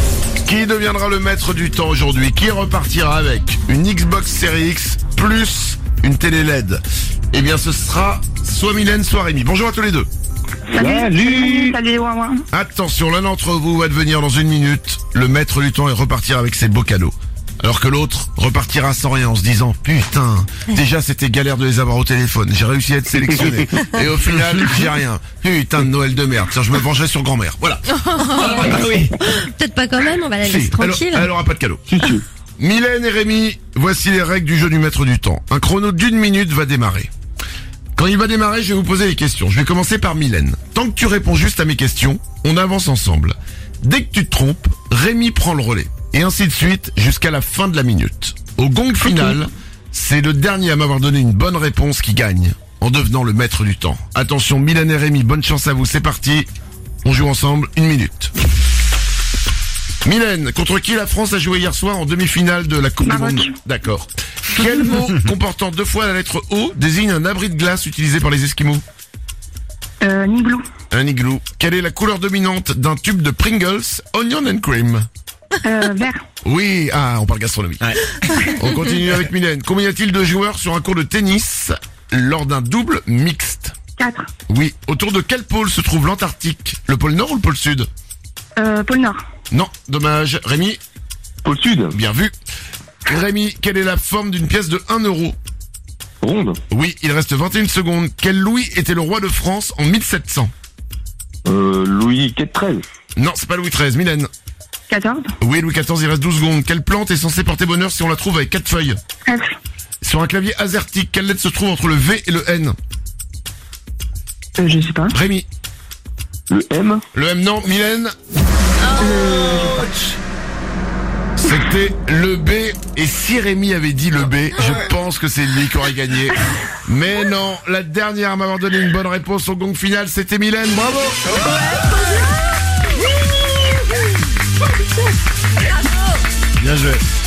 deviendra le maître du temps aujourd'hui Qui repartira avec une Xbox Series X plus une télé LED Eh bien ce sera soit Mylène, soit Rémi. Bonjour à tous les deux. Salut. Salut, salut, Wawa. Attention, l'un d'entre vous va devenir dans une minute le maître du temps et repartir avec ses beaux cadeaux. Alors que l'autre repartira sans rien en se disant putain, déjà c'était galère de les avoir au téléphone, j'ai réussi à être sélectionné et au final j'ai rien. Putain de Noël de merde, tiens je me vengerai sur grand-mère. Voilà. Peut-être pas quand même, on va la laisser Si, elle- tranquille. Elle aura pas de cadeau. Mylène et Rémi, voici les règles du jeu du maître du temps. Un chrono d'une minute va démarrer. Quand il va démarrer, je vais vous poser les questions. Je vais commencer par Mylène. Tant que tu réponds juste à mes questions, on avance ensemble. Dès que tu te trompes, Rémi prend le relais. Et ainsi de suite jusqu'à la fin de la minute. Au gong final, c'est le dernier à m'avoir donné une bonne réponse qui gagne en devenant le maître du temps. Attention, Mylène et Rémi, bonne chance à vous, c'est parti. On joue ensemble une minute. Mylène, contre qui la France a joué hier soir en demi-finale de la Coupe Maroc. du Monde D'accord. Quel mot comportant deux fois la lettre O désigne un abri de glace utilisé par les Esquimaux Euh, Niblou. Un igloo. Quelle est la couleur dominante d'un tube de Pringles, Onion and Cream Euh, vert. Oui, ah, on parle gastronomie. on continue avec Mylène. Combien y a-t-il de joueurs sur un cours de tennis lors d'un double mixte 4. Oui. Autour de quel pôle se trouve l'Antarctique Le pôle Nord ou le pôle Sud Euh, pôle Nord. Non, dommage. Rémi, Au sud, bien vu. Rémi, quelle est la forme d'une pièce de 1 euro ronde, Oui, il reste 21 secondes. Quel Louis était le roi de France en 1700 euh, Louis XIII, Non, c'est pas Louis XIII, Mylène. 14. Oui, Louis XIV, il reste 12 secondes. Quelle plante est censée porter bonheur si on la trouve avec quatre feuilles F. Euh, Sur un clavier azertique, quelle lettre se trouve entre le V et le N Euh, je sais pas. Rémi. le M, Le M non, Mylène. C'était le B et si Rémi avait dit le B, je pense que c'est lui qui aurait gagné. Mais non, la dernière à m'avoir donné une bonne réponse au gong final, c'était Mylène. Bravo. Bien joué.